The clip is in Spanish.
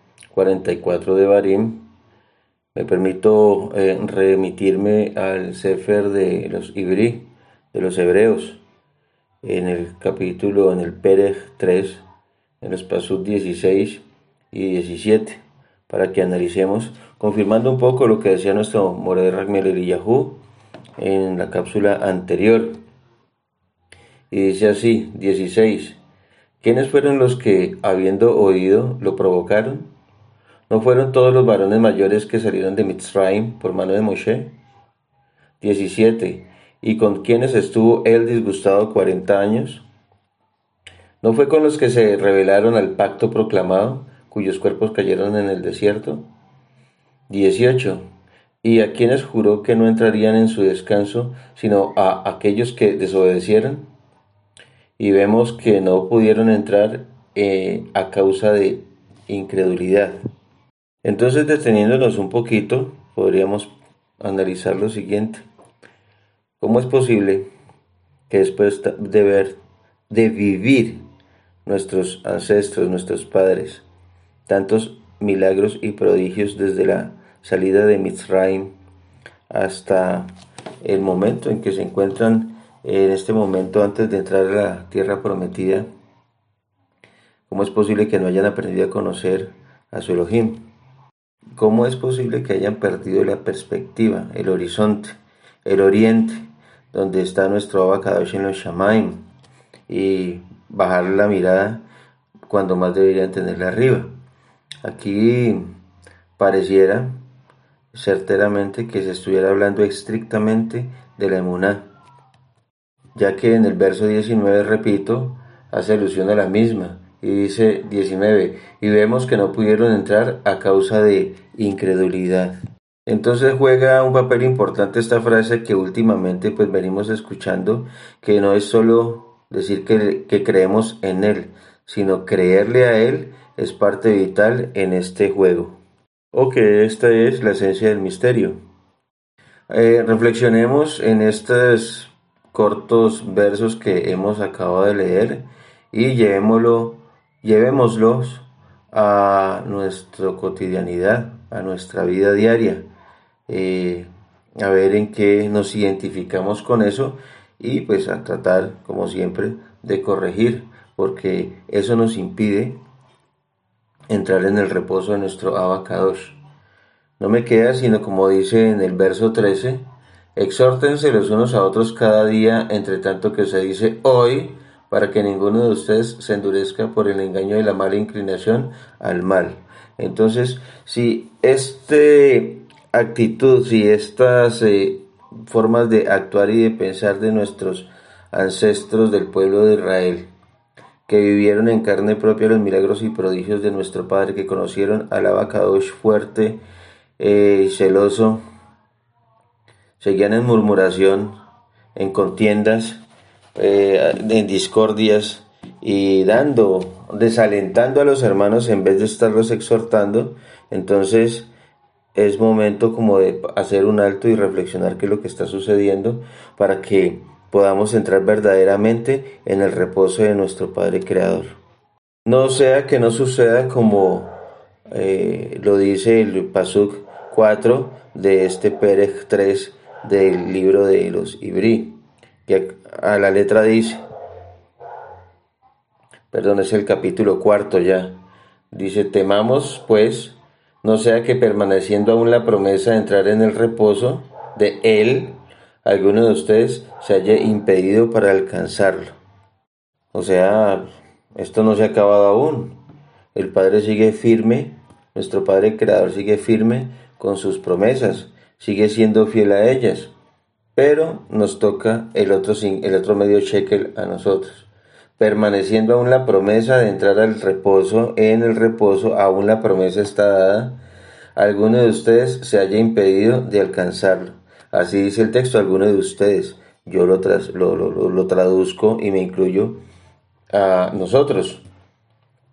44 de Barim, me permito eh, remitirme al Sefer de los Ibrí, de los Hebreos, en el capítulo, en el Perej 3, en los pasos 16 y 17, para que analicemos, confirmando un poco lo que decía nuestro Moré Ragmel Eliyahu en la cápsula anterior. Y dice así, 16. ¿Quiénes fueron los que, habiendo oído, lo provocaron? ¿No fueron todos los varones mayores que salieron de Mitzrayim por mano de Moshe? 17. ¿Y con quiénes estuvo él disgustado cuarenta años? ¿No fue con los que se rebelaron al pacto proclamado, cuyos cuerpos cayeron en el desierto? 18. ¿Y a quienes juró que no entrarían en su descanso, sino a aquellos que desobedecieron? Y vemos que no pudieron entrar eh, a causa de incredulidad. Entonces, deteniéndonos un poquito, podríamos analizar lo siguiente. ¿Cómo es posible que después de ver, de vivir nuestros ancestros, nuestros padres, tantos milagros y prodigios desde la salida de Mitzrayim hasta el momento en que se encuentran en este momento antes de entrar a la tierra prometida, ¿cómo es posible que no hayan aprendido a conocer a su Elohim? ¿Cómo es posible que hayan perdido la perspectiva, el horizonte, el oriente, donde está nuestro Abacadosh en los Shamaim, y bajar la mirada cuando más deberían tenerla arriba? Aquí pareciera certeramente que se estuviera hablando estrictamente de la emuná, ya que en el verso 19, repito, hace alusión a la misma, y dice 19, y vemos que no pudieron entrar a causa de incredulidad. Entonces juega un papel importante esta frase que últimamente pues venimos escuchando, que no es solo decir que, que creemos en Él, sino creerle a Él es parte vital en este juego. O que esta es la esencia del misterio. Eh, reflexionemos en estas cortos versos que hemos acabado de leer y llevémoslo, llevémoslos a nuestra cotidianidad, a nuestra vida diaria, eh, a ver en qué nos identificamos con eso y pues a tratar, como siempre, de corregir, porque eso nos impide entrar en el reposo de nuestro abacados. No me queda sino como dice en el verso 13, Exhórtense los unos a otros cada día, entre tanto que se dice hoy, para que ninguno de ustedes se endurezca por el engaño y la mala inclinación al mal. Entonces, si esta actitud, si estas eh, formas de actuar y de pensar de nuestros ancestros del pueblo de Israel, que vivieron en carne propia los milagros y prodigios de nuestro Padre, que conocieron al abacadosh fuerte eh, y celoso, seguían en murmuración, en contiendas, eh, en discordias y dando, desalentando a los hermanos en vez de estarlos exhortando, entonces es momento como de hacer un alto y reflexionar qué es lo que está sucediendo para que podamos entrar verdaderamente en el reposo de nuestro Padre Creador. No sea que no suceda como eh, lo dice el Pasuk 4 de este Perej 3 del libro de los Ibrí, que a la letra dice, perdón, es el capítulo cuarto ya, dice, temamos pues, no sea que permaneciendo aún la promesa de entrar en el reposo de Él, alguno de ustedes se haya impedido para alcanzarlo. O sea, esto no se ha acabado aún. El Padre sigue firme, nuestro Padre Creador sigue firme con sus promesas sigue siendo fiel a ellas, pero nos toca el otro, el otro medio shekel a nosotros. Permaneciendo aún la promesa de entrar al reposo, en el reposo aún la promesa está dada, alguno de ustedes se haya impedido de alcanzarlo. Así dice el texto, alguno de ustedes. Yo lo, lo, lo traduzco y me incluyo a nosotros.